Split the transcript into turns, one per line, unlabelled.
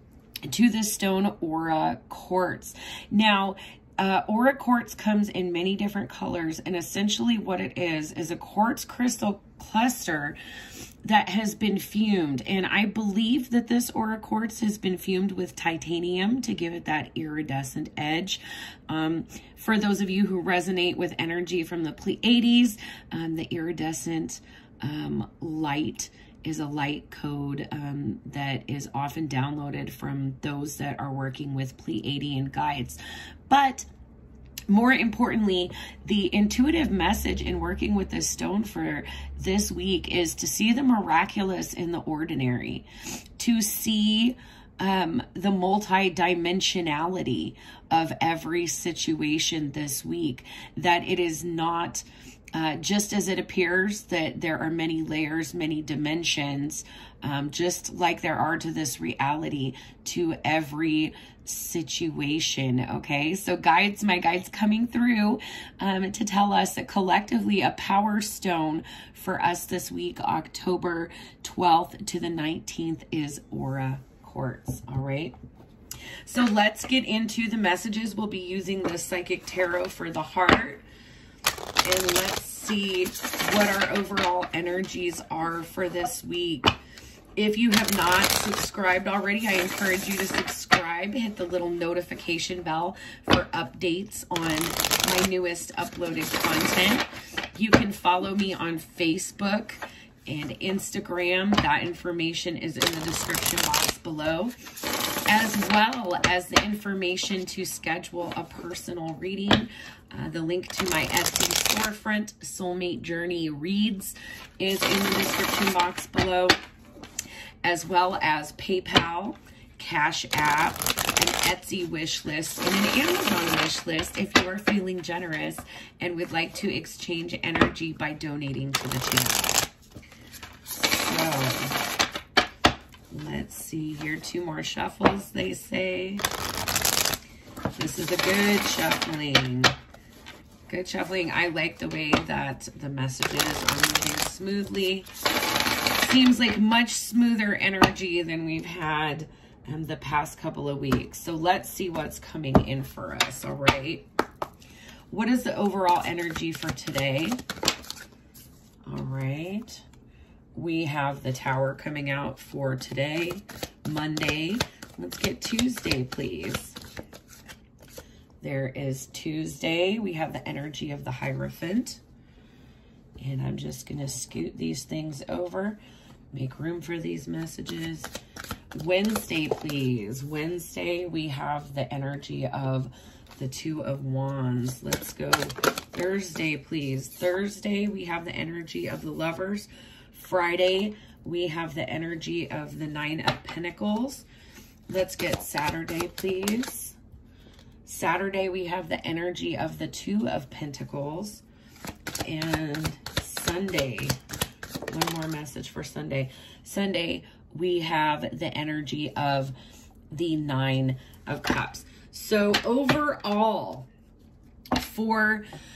to the Stone Aura Quartz. Now, uh, aura quartz comes in many different colors, and essentially what it is is a quartz crystal cluster that has been fumed. And I believe that this aura quartz has been fumed with titanium to give it that iridescent edge. Um, for those of you who resonate with energy from the Pleiades, um, the iridescent um, light is a light code um, that is often downloaded from those that are working with Pleiadian guides. But more importantly, the intuitive message in working with this stone for this week is to see the miraculous in the ordinary, to see um, the multi-dimensionality of every situation this week, that it is not uh, just as it appears that there are many layers, many dimensions, um, just like there are to this reality, to every situation. Okay, so guides, my guides coming through um, to tell us that collectively a power stone for us this week, October 12th to the 19th, is Aura Quartz. All right. So let's get into the messages. We'll be using the Psychic Tarot for the heart. And let's see what our overall energies are for this week. If you have not subscribed already, I encourage you to subscribe. Hit the little notification bell for updates on my newest uploaded content. You can follow me on Facebook and Instagram. That information is in the description box below, as well as the information to schedule a personal reading. Uh, the link to my Etsy storefront, Soulmate Journey Reads, is in the description box below, as well as PayPal, Cash App, an Etsy wish list, and an Amazon wish list if you are feeling generous and would like to exchange energy by donating to the channel. Let's see here. Two more shuffles, they say. This is a good shuffling. Good shuffling. I like the way that the messages are moving smoothly. Seems like much smoother energy than we've had um, the past couple of weeks. So let's see what's coming in for us, all right? What is the overall energy for today? All right. We have the tower coming out for today, Monday. Let's get Tuesday, please. There is Tuesday. We have the energy of the Hierophant. And I'm just going to scoot these things over. Make room for these messages. Wednesday, please. Wednesday, we have the energy of the Two of Wands. Let's go. Thursday, please. Thursday, we have the energy of the Lovers. Friday, we have the energy of the Nine of Pentacles. Let's get Saturday, please. Saturday, we have the energy of the Two of Pentacles. And Sunday, one more message for Sunday. Sunday, we have the energy of the Nine of Cups. So overall, for